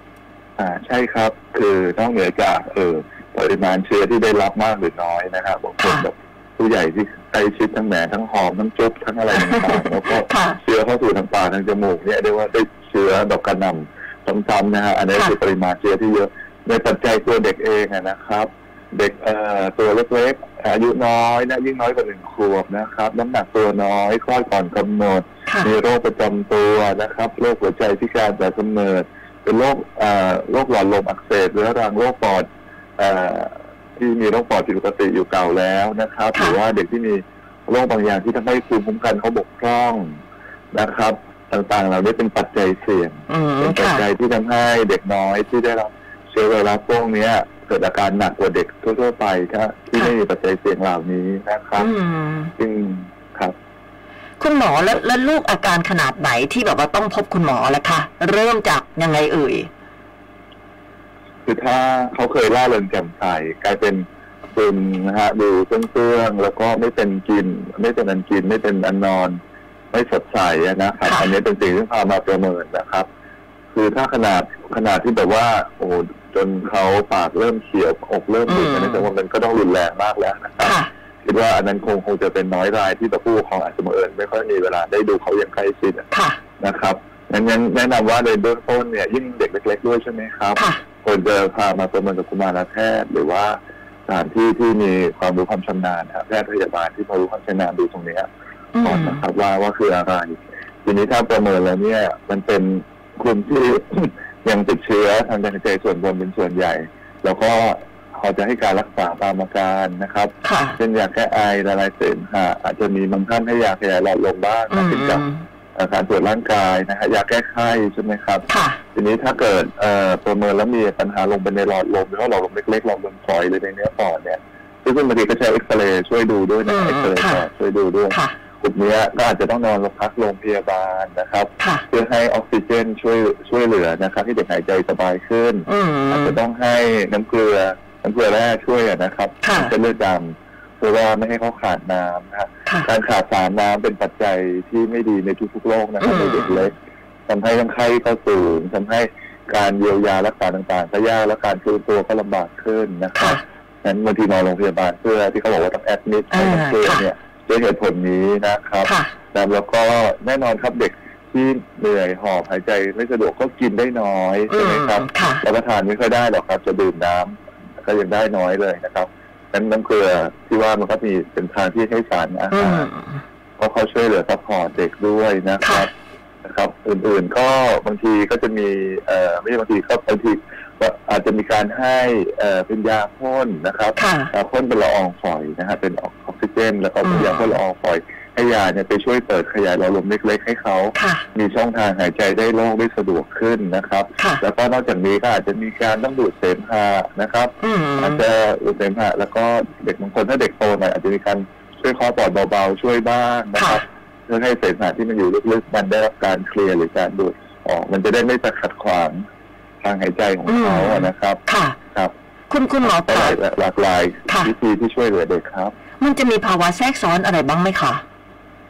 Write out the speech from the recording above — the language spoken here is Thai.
อ่าใช่ครับ คือนอกเหนือจากเออปริมาณเชื้อที่ได้รับมากหรือน้อยนะครับบางคน ค่ะ แบบผู้ใหญ่ที่ใกล้ชิดทั้งแหนทั้งหอมทั้งจุ๊บทั้งอะไรต่าง ๆแล้วก็ ค่ะ เชื้อเข้าสู่ทางปากทางจมูกเนี่ยเรียกว่าได้เชื้อดอกกระหนำซ้ำๆนะฮะอันนี้ ค่ะ คือปริมาณเชื้อที่เยอะในปัจจัยตัวเด็กเองอะนะครับ เด็กเอ่อตัวเล็กๆ อายุน้อยนะยิ่งน้อยกว่าหนึ่งขวบนะครับ น้ำหนักตัวน้อยคลอดก่อนกำหนด ค่ะ มีโรคประจำตัวนะครับโรคหัวใจพิการแต่กำเนิด เป็นโรคเอ่อโรคหลอดลมอักเสบเรื้อรังโรคปอดเอ่อที่มีโรคปอดผิดปกติอยู่เก่าแล้วนะครับ ค่ะ หรือว่าเด็กที่มีโรคบางอย่างที่ทำให้ภูมิคุ้มกันเขาบกพร่องนะครับ ต่างๆเหล่านี้เป็นปัจจัยเสี่ยง อืม เป็นปัจ ค่ะ จัยที่ทำให้เด็กน้อยที่ได้รับเชื้อไวรัสพวกเนี้ยเกิดอาการหนักกว่าเด็กทั่วๆไปถ้าที่ ค่ะ ไม่มีปัจจัยเสี่ยงเหล่านี้นะครับ อืม ซึ่งครับ คุณหมอแล้วแล้วลูกอาการขนาดไหนที่แบบว่าต้องพบคุณหมอละคะ เริ่มจากยังไงเอ่ย คือถ้าเขาเคยล่าเริงแจ่มใสกลายเป็นซึมนะฮะดูเตื้องๆแล้วก็ไม่เป็นกิน ไม่เป็นอันกิน ไม่เป็นอันนอน ไม่สดใสอะนะครับ ค่ะ อันนี้เป็นสิ่งที่พามาประเมินนะครับ คือถ้าขนาดขนาดที่แบบว่า โอ้โหจนเขาปากเริ่มเขียวอกเริ่มบุ๋มอันนี้แต่ว่ามันก็ต้องรุนแรงมากแล้วนะครับ ค่ะ คิดว่าอันนั้นคงคงจะเป็นน้อยรายที่แบบผู้ปกครองอาจจะบังเอิญไม่ค่อยมีเวลาได้ดูเขาอย่างใกล้ชิดอะ ค่ะ นะครับงั้นงั้นแนะนำว่าในเบื้องต้นเนี่ยยิ่งเด็กเล็ก ๆ ด้วยใช่ไหมครับ ค่ะ ควรจะพามาประเมินกับกุมารแพทย์หรือว่าสถานที่ที่มีความรู้ความชำนาญนะครับแพทย์พยาบาลที่พอรู้ความชำนาญดูตรงเนี้ย อื ก่อน ม นะครับว่าว่าคืออะไร ทีนี้ถ้าประเมินแล้วเนี่ย มันเป็นกลุ่มที่ ยังติดเชื้อทางการหายใจส่วนบนเป็นส่วนใหญ่ แล้วก็เขาจะให้การรักษาตามอาการนะครับ ค่ะ เช่นยาแก้ไอละลายเสมหะอาจจะมีบางท่านให้ยาขยายหลอดลมบ้าง อื นะ ม ติดกับอาการตรวจร่างกายนะฮะยาแก้ไข้ใช่ไหมครับ ค่ะ ทีนี้ถ้าเกิดเอ่อประเมินแล้วมีปัญหาลงไปในหลอดลมหรือว่าหลอดลมเล็กๆหลอดลมฝอยหรือในเนื้อปอดเนี่ยซึ่งบางทีก็ใช้เอ็กซเรย์ช่วยดูด้วยนะ อืม เอ็กซเรย์ปอ ค่ะ ดช่วยดูด้วย ค่ะ กลุ่มเนี้ยก็อาจจะต้องนอนพักโรงพยาบาลนะครับ ค่ะ เพื่อให้ออกซิเจนช่วยช่วยเหลือนะครับให้เด็กหายใจสบายขึ้น อื อาจ ม จะต้องให้น้ำเกลือน้ำเกลือแร่ช่วยอะนะครับ ค่ะ น้ำเป็นเลือดดำเพื่อว่าไม่ให้เขาขาดน้ำนะฮะ ค่ะ การขาดสารน้ำเป็นปัจจัยที่ไม่ดีในทุกๆโรคนะครับ อืม ในเด็กเล็กทำให้ทั้งไข้ก็สูงทำให้การเยียวยารักษาต่างๆก็ยากและการฟื้นตัวก็ลำบากขึ้นนะค ค่ะ รับนั้นบางทีนอนโรงพยาบาลเพื่อที่เขาบอกว่าต้องแอดมิด อ่า ในน้ำเกลือ ค่ะ เนี่ยด้วยเหตุผลนี้นะครับ ค่ะ แล้วแล้วก็แน่นอนครับเด็กที่เหนื่อยหอบหายใจไม่สะดวกก็กินได้น้อย อื ใช่ไหม ม ครับ ค่ะ รับประทานไม่ค่อยได้หรอกครับจะดื่มน้ำก็ยังได้น้อยเลยนะครับนั้นน้ำเกลือที่ว่ามันก็มีเป็นทางที่ให้สารอา อื หาม รเพราะเขาช่วยเหลือซัพพอร์ตเด็กด้วยนะค ค่ะ รับนะครับ อื่นๆก็บางทีก็จะมีเอ่อไม่ใช่บางทีก็บางทีก็อาจจะมีการให้เอ่อเป็นยาพ่นนะครับ ค่ะ ยาพ่นเป็นละอองฝอยนะฮะเป็นออกซิเจน แล้วก็เป็นยาพ่นละอองฝอยให้ยาเนี่ยไปช่วยเปิดขยายหลอดลมเล็กๆให้เขา ค่ะ มีช่องทางหายใจได้โล่งได้สะดวกขึ้นนะครับ ค่ะ แล้วก็นอกจากนี้ก็อาจจะมีการต้องดูดเสมหะนะครับ อืม อาจจะดูดเสมหะแล้วก็เด็กบางคนถ้าเด็กโตหน่อยอาจจะมีการช่วยเคอปอดเบาๆช่วยบ้างนะค ค่ะ รับเพื่อให้เสมหะที่มันอยู่ลึกๆมันได้รับการเคลียร์หรือการดูดออกมันจะได้ไม่ไปขัดขวางทางหายใจของเขาอะนะครับ ค่ะ ครับ คุณคุณหมอ ก็ คะ หลายหลากหลาย ค่ะ วิธีที่ช่วยเหลือเด็กครับ มันจะมีภาวะแทรกซ้อนอะไรบ้างไหมคะ